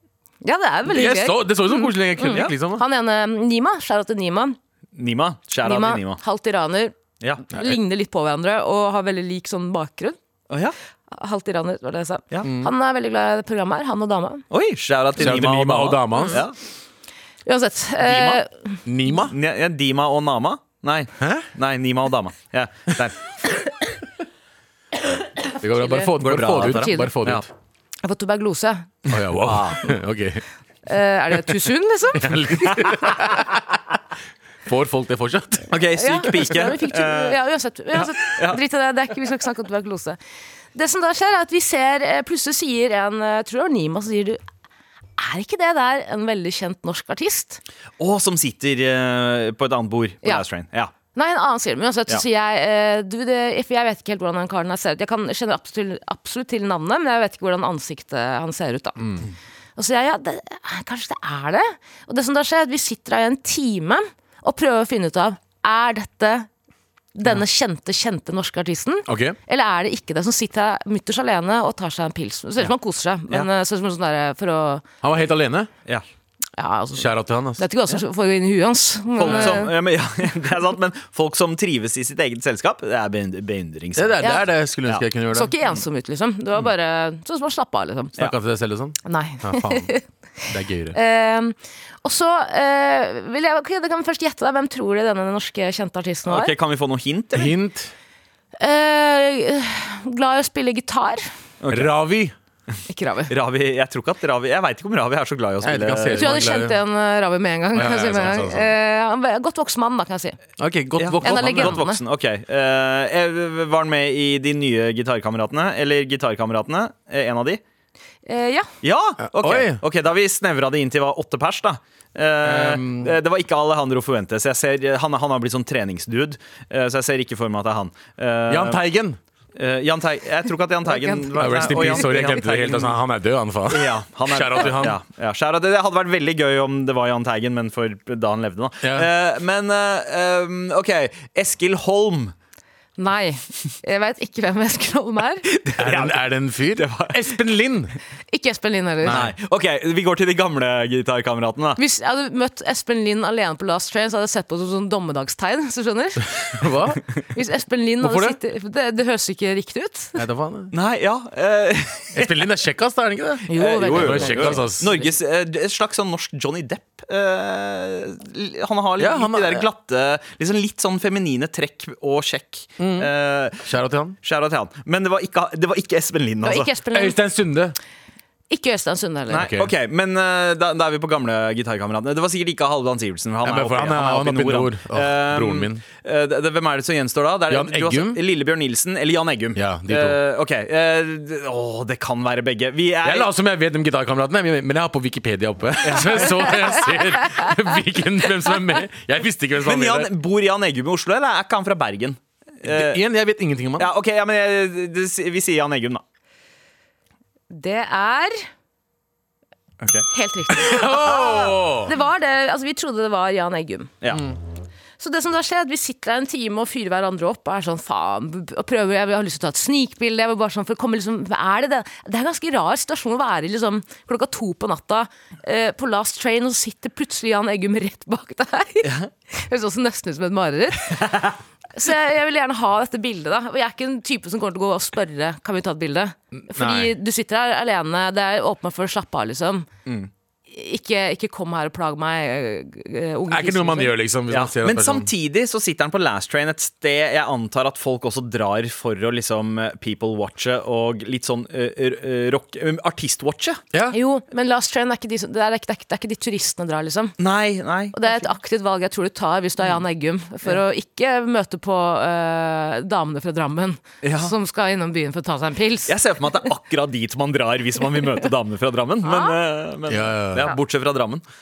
Ja, det er veldig Jeg gøy. så, det så ut som en koselig Mm. gjeng. Jeg kødder ikke, liksom. Han ene, mm, Nima, skjæra til Nima. Nima. Shout out Nima, til Nima. Halvt iraner. Ja. Ligner litt på hverandre og har veldig lik sånn bakgrunn. Å, ja. Halvt iraner, var det jeg sa. Ja. Han er veldig glad i det programmet her, han og dama. Oi! Shout out til Shout out til Nima, Nima og dama hans. Ja. Uansett. eh, Nima? Ja, ja, Dima og Nama. Nei. Hæ? Nei, Nima og dama. Ja, der. Det går bra. Bare få, Går det bare få bra, det dette her? ut. Bare få det Ja. ut. jeg har fått tuberkulose. Å ja, wow. Ok. Eh, er det too soon, liksom? Får folk det fortsatt? OK, syk Ja, pike. vi fikk tu- Eh, ja, uansett. uansett. Drit i det. det er ikke, vi skal ikke snakke om tuberkulose. Det som da skjer, er at vi ser eh, Plutselig sier en eh, Tror jeg det var Nima som sier du Er ikke det der en veldig kjent norsk artist? Og som sitter eh, på et annet bord på Ja. Last Train. Ja. Nei, en annen sier det, men uansett Ja. så sier jeg eh, du, det, for Jeg vet ikke helt hvordan den karen her ser ut. Jeg kan, kjenner absolutt, absolutt til navnet, men jeg vet ikke hvordan ansiktet han ser ut. da Mm. Og så sier jeg ja, det, kanskje det er det? Og det som da skjer, er at vi sitter her i en time og prøver å finne ut av Er dette denne kjente, kjente norske artisten. Ok. Eller er det ikke det som sitter her mutters alene og tar seg en pils? Det ser ut som han koser seg, men eh, ser ut som en sånn der, for å Han var helt alene. ja. ja, altså, Kjære til han. ass. Jeg vet ikke hva som foregår inni huet hans. men, Folk eh, som, ja, men, ja, det er sant, men folk som trives i sitt eget selskap, det er beund- beundrings... Det er det, det Ja. er det jeg skulle ønske jeg kunne gjøre. Så det ikke ensom ut, liksom. Det var bare sånn som man slappa av, liksom. Snakka til deg selv og sånn. Nei. Ja, faen. Det er gøyere. Ehm, og så eh, vil jeg ok, Dere kan først gjette deg hvem tror de denne norske kjente artisten var. Ok, Kan vi få noe hint? Eller? Hint. Eh, glad i å spille gitar. Ok. Ravi. Ikke Ravi. Jeg Ravi, jeg tror ikke at Ravi Jeg veit ikke om Ravi er så glad i å Jeg vet ikke, spille tror han ser ut jeg som hadde han kjent er glad i- igjen eh, Ravi med en gang. Ja, kan jeg ja, sånn, si med en gang. sant, sant, sant. Eh, han var- godt voksen mann, da, kan jeg si. Ok, godt Ja. vokst. En av mann, da. legendene. Godt voksen. Ok. Eh, jeg var han med i de nye gitarkameratene? Eller gitarkameratene? Eh, En av de? Eh, ja. Ja! Ok, Oi. Ok, da har vi snevra det inn til hva, åtte pers, da. Eh, Um. eh, det var ikke Alejandro Fuentes. Jeg ser, han, han har blitt sånn treningsdude, eh, så jeg ser ikke for meg at det er han. Eh, Jan Teigen. eh, Jan Teig- jeg tror ikke at Jan Teigen Jan- var- Rest in og peace. Jan- Sorry, jeg Jan glemte det helt. Teigen- Altså, han er død, han faen. ja, han er, Shout-out til han. Ja, ja, shout-out. det hadde vært veldig gøy om det var Jahn Teigen, men for da han levde, da. Ja. Eh, men eh, um, OK. Eskil Holm. Nei. Jeg veit ikke hvem Espen Holm er. Er det en, er det en fyr? Espen Lind! Ikke Espen Lind heller. Nei. OK, vi går til de gamle gitarkameratene, da. Hvis jeg hadde møtt Espen Lind alene på Last Train, så hadde jeg sett på det som sånn dommedagstegn. Hvis du skjønner Hva? Hvis Espen Lind hadde Hvorfor sittet det, det høres ikke riktig ut. Nei, da faen. Nei, ja. eh, Espen Lind er kjekkas, da, er han ikke det? Jo, eh, vet jeg. jo, jo, Det var kjekk, altså, ass. Norges eh, Et slags sånn norsk Johnny Depp. Eh, han har litt, Ja, han de er- der glatte, liksom litt sånn feminine trekk og sjekk. Mm. Eh, Kjære til han. Skjæra til han. Men det var ikke, det var ikke Espen Lind, Det var altså. ikke Espen Lind. Øystein Sunde. Ikke Øystein Sunde heller. Nei, Ok. ok, Men eh, da, da er vi på gamle gitarkameratene. Det var sikkert ikke Halvdan Sivertsen. for Ja, Han men er for oppe han er- han er oppe i oppe i nord. nord. han. Åh, Eh, broren min. eh, det, det, hvem er det som gjenstår da? Det er, Jan du har- Eggum? Lillebjørn Nilsen eller Jan Eggum. Ja, de to. Eh, ok, eh, d- Åh, det kan være begge. Vi er Jeg la som jeg vet om gitarkameratene, men- men jeg har på Wikipedia oppe. Så jeg så jeg ser hvilken, hvem som er med. Jeg visste ikke hvem som var Men med. Jan, bor Jan Eggum i Oslo, eller er ikke han fra Bergen? der. Igjen, jeg vet ingenting om han. Ja, ok, ja, men jeg, det, Vi sier Jan Eggum, da. Det er Ok. helt riktig. Åh! Det var det, altså Vi trodde det var Jan Eggum. Ja. Mm. Så det som da skjer er at Vi sitter her en time og fyrer hverandre opp og er sånn faen b- b- og prøver, Jeg har lyst til å ta et snikbilde. Jeg vil bare sånn, for å komme liksom, hva er Det det? Det er en ganske rar situasjon å være i liksom, klokka to på natta eh, på last train, og så sitter plutselig Jan Eggum rett bak deg. Høres også nesten ut som et mareritt. Så jeg, jeg vil gjerne ha dette bildet. da Og jeg er ikke en type som kommer til å gå og spørre Kan vi ta et bilde. Fordi Nei. du sitter her alene, det er åpent for å slappe av, liksom. Mm. Ikke, ikke kom her og plag meg, eh, unge Er ikke noe man gjør, liksom. Hvis Ja. man ser at Men personen- samtidig så sitter han på Last Train et sted jeg antar at folk også drar for å liksom eh, people-watche og litt sånn eh, eh, rock... eh, Artist-watche. ja. Jo, men Last Train er ikke de, som- det er, ikke- det er, ikke- det er ikke de turistene drar, liksom. Nei, nei. Og det er et aktivt valg jeg tror du tar hvis du Mm. er Jan Eggum, for å ikke møte på eh, damene fra Drammen Ja. som skal innom byen for å ta seg en pils. Jeg ser for meg at det er akkurat dit man drar hvis man vil møte damene fra Drammen. Men, eh, men ja, Ja, ja, ja. bortsett fra Drammen.